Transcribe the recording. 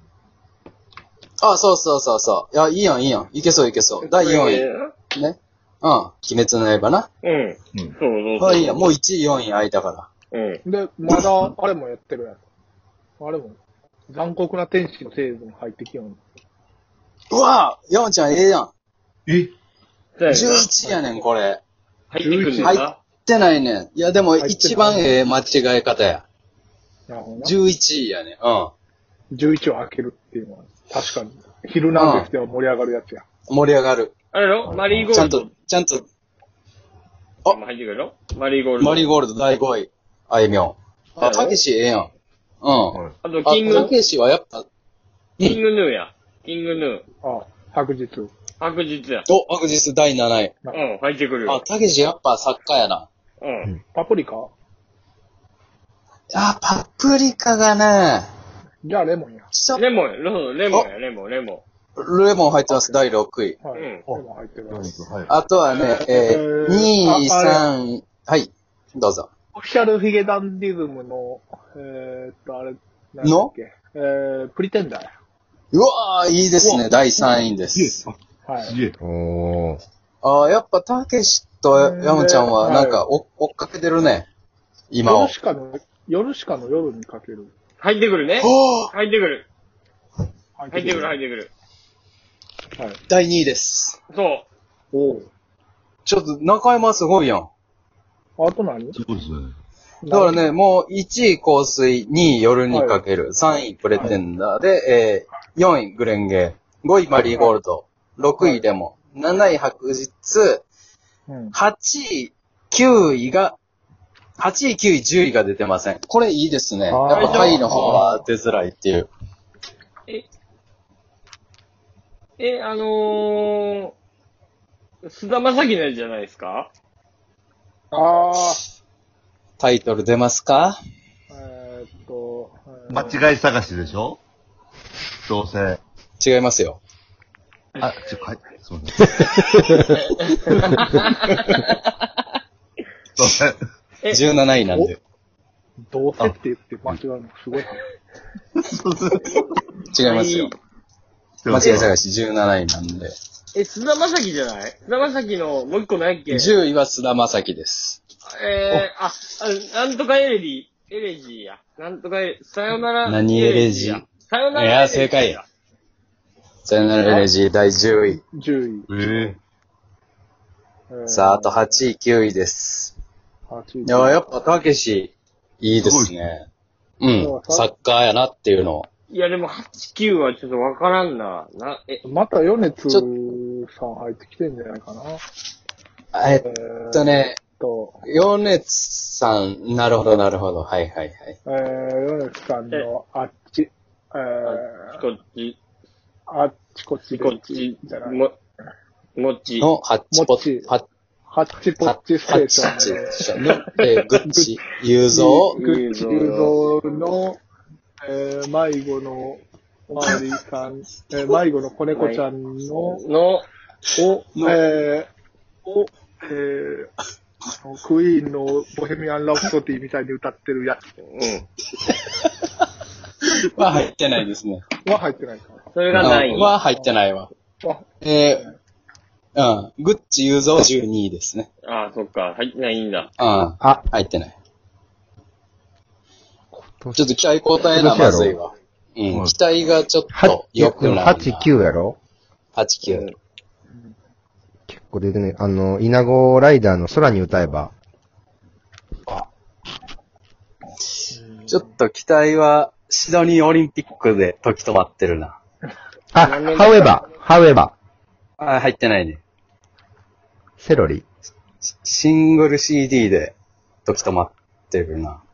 あ、そうそうそうそう。いや、いいやん、いいやん。いけそう、いけそう。第4位。ね。うん。鬼滅の刃な。うん。うんそうそうそう。あ、いいやん。もう1位、4位空いたから。うん。で、まだ、あれもやってるやろ。あれも、残酷な天使の成分入ってきよん。うわぁ山ちゃん、ええやん。えそうやな11やねん、これ。入ってくるんだ入なっ。てないねん。いや、でも一番ええ間違え方や。なるほどな。 11位やねん。うん。 11を開けるっていうのは、確かに、ヒルナンデスでは盛り上がるやつや。盛り上がる。あれやろマリーゴちゃールんドと。、ちゃんと、ああ入ってくるやろマリーゴールド。マリーゴールド第5位。あいみょん。あ、たけしええやん。うん。はい。あと、あキン、たグ、けしはやっぱ、キングヌーや。キングヌー。ああ、白日。白日や。お、悪日第7位。うん、入ってくるあ、よ。たけしやっぱ作家やな。うん。パプリカあ、パプリカがね、じゃあレモンや。ちょっレモンや、そうレモンや、レモン、レモと、レモン入ってます、第6位。はい。うんレモン入ってる。オフはい。あとはね、ええーー、2、3、はい、どうぞ。ィシャルヒゲダンディズムの、えーっと、あれ、なんだっけ。えー、プリテンダーや。うわー、いいですね、第3位です。はすい。げえ。おー。あー、やっぱたけしとやむちゃんは、なんか、お追っかけてるね。今を夜。しかの、夜しかの夜にかける。ン。入ってくるね。おー入ってくる。入入ってくる、入っってくる。てくる。はい。第2位です。そおうちょっと中山すごいやん。あと何そうですね。だからね、もう1位香水、2位夜にかける、3位プレテンダーで、えー4位グレンゲー。 5位マリーゴールド、6位レモン、7位白日、うん。 8位、9位が、8位、9位、10位が出てません。これいいですね。やっあぱー下位の方は出づらいっていう。え、あのー、菅田将暉のやつじゃないですかああ、タイトル出ますかえーっと、えー間違い探しでしょどうせ。違いますよ。あ、ちょ、はい、すみません。どう せ。え17位なんで。どうせって言って間違うのすごい。違いますよ。間違い探し17位なんで。え、菅田将暉じゃない菅田将暉のもう一個何やっけ10位は菅田正樹です。えー、あ、あなんとかエレジー、エレジーや。なんとかエレ、さよなら。何エレジーやさよいなら。や、正解や。。チャンネルレジ第10位。 10ええ位。さあ、あと8位、9位です。あ、8い位。や、やっぱ、たけし、いいですね。うん。サッカーやなっていうのを。いや、でも8、9はちょっとわからんな。な、え、また米津ちさょん入ってきてんじゃないかな。えっえとーっね、と、ヨネツさん、なるほど、なるほど。はいはいはい。えー、米津さんのあっち、えー、こっち、あっちこっちこっちじゃ、ない。も、もっち。の、ハッチポもっちッ、ハッハッチポッチスハッテーシチョンのポッチの、えー、グッチ、雄三、グッチ雄三の、えー、迷子のおまわりさん、えー、迷子の子猫ちゃんの、お、の、えー、お、えー、あのクイーンのボヘミアン・ラプソディみたいに歌ってるやつうん。は入ってないですね。は入ってないかそれがない。は入ってないわ。な。あ、えー、うん。グッチ雄三12位ですね。ああ、そっか。入ってないんだ。うん。あ、入ってない。ちょっと期待交代な、まずいわ。うん。期待がちょっと良くない。 8、。9やろ8、9。結構出てね、あの、イナゴライダーの空に歌えば。ちょっと期待は、シドニーオリンピックで時止まってるな。あ、ハウエバー、ハウエバあ、入ってないね。ー、セロリ。シシングル CD で時止まってるな。